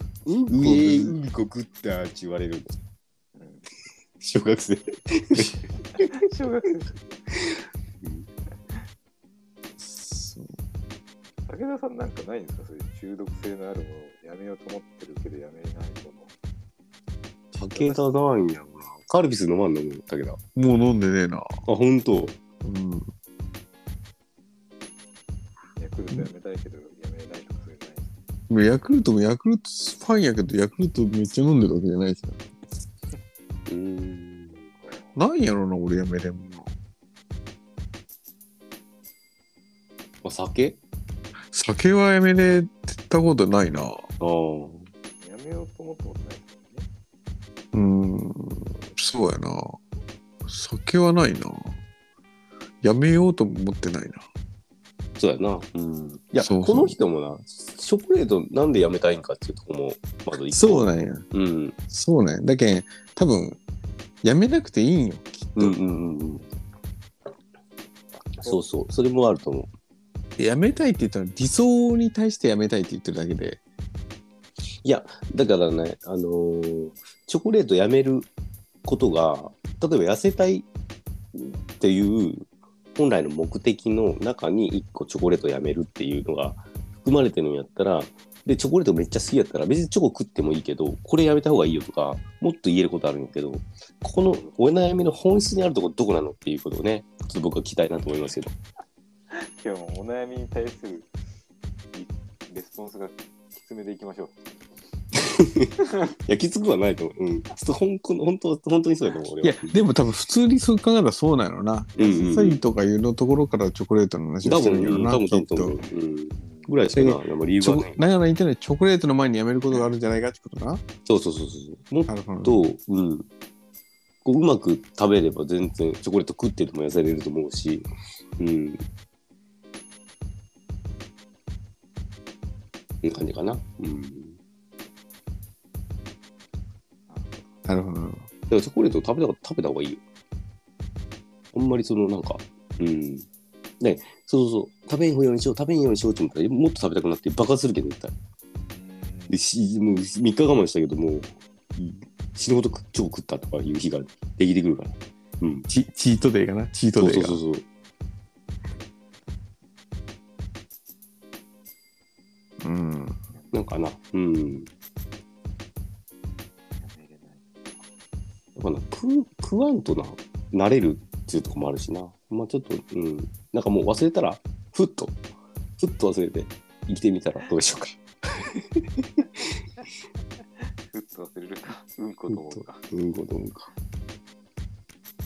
うんこう別えにうんこ食ったって言われる。小学生。小学生。そう武田さんなんかないんですかそういう中毒性のあるものをやめようと思ってるけどやめれないもの。竹田なんやろな。カルピス飲まんのもう武田。あ、もう飲んでねえな。ほんと。うん。ヤクルトやめたいけどやめれないとかそういうのないんですかもうヤクルトもヤクルトファンやけど、ヤクルトめっちゃ飲んでるわけじゃないしうーん。な。なんやろな、俺やめれんの。お酒酒はやめれてたことないな。ああ。やめようと思ったことないですもんね。うーん、そうやな。酒はないな。やめようとも思ってないな。そうやな。うん。いや、そうそうこの人もな、チョコレートなんでやめたいんかっていうとこも、まず一個そうなんや。うん。そうなんや。だけん、多分、やめなくていいんよ。うんうんうんうん。そうそう。それもあると思う。やめたいって言ったら理想に対してやめたいって言ってるだけで。いや、だからね、あのーチョコレートやめることが、例えば痩せたいっていう、本来の目的の中に1個チョコレートやめるっていうのが含まれてるんやったら、で、チョコレートめっちゃ好きやったら、別にチョコ食ってもいいけど、これやめた方がいいよとか、もっと言えることあるんやけど、ここのお悩みの本質にあるとこどこなのっていうことをね、ちょっと僕は聞きたいなと思いますけど。今日もお悩みに対するいレスポンスがきつめでいきましょう。や、きつくはないと思う。うん。ちょっと本本当、本当にそうやと思う。い俺やは、でも多分普通にそう考えたらそうなのな。うんうんサイとかいうのところからチョコレートの話を多してる分、んやろうん多な。分、き多っ分、多分と。。うん。ぐらいしかな、でも理チ由ョはコない。だから言ってないチョコレートの前にやめることがあるんじゃないかってことな。そうそうそうそう。もっなるほど。と、うん。こううまく食べれば全然チョコレート食ってても痩せれると思うし、うん。こんな感じかな。うん。だなるほど。からチョコレート食べた食べた方がいいよ。あんまりそのなんか、うん。ね、そうそうそう、食べんようにしよう、食べんようにしようって思ったら、もっと食べたくなって爆発するけど、絶対。でしもう3日我慢したけど、もう、死ぬほど食超食ったとかいう日ができてくるから。うん。チチートデイかな。チートそうデそイうがそう。そううん。なんかな、うん。やっぱな、食う食わんとな、慣れるっていうとこもあるしな。まあちょっと、うん。なんかもう忘れたら、ふっと、ふっと忘れて、生きてみたらどうでしょうか。ふっと忘れるか、うんこと思うか。うんごどんか。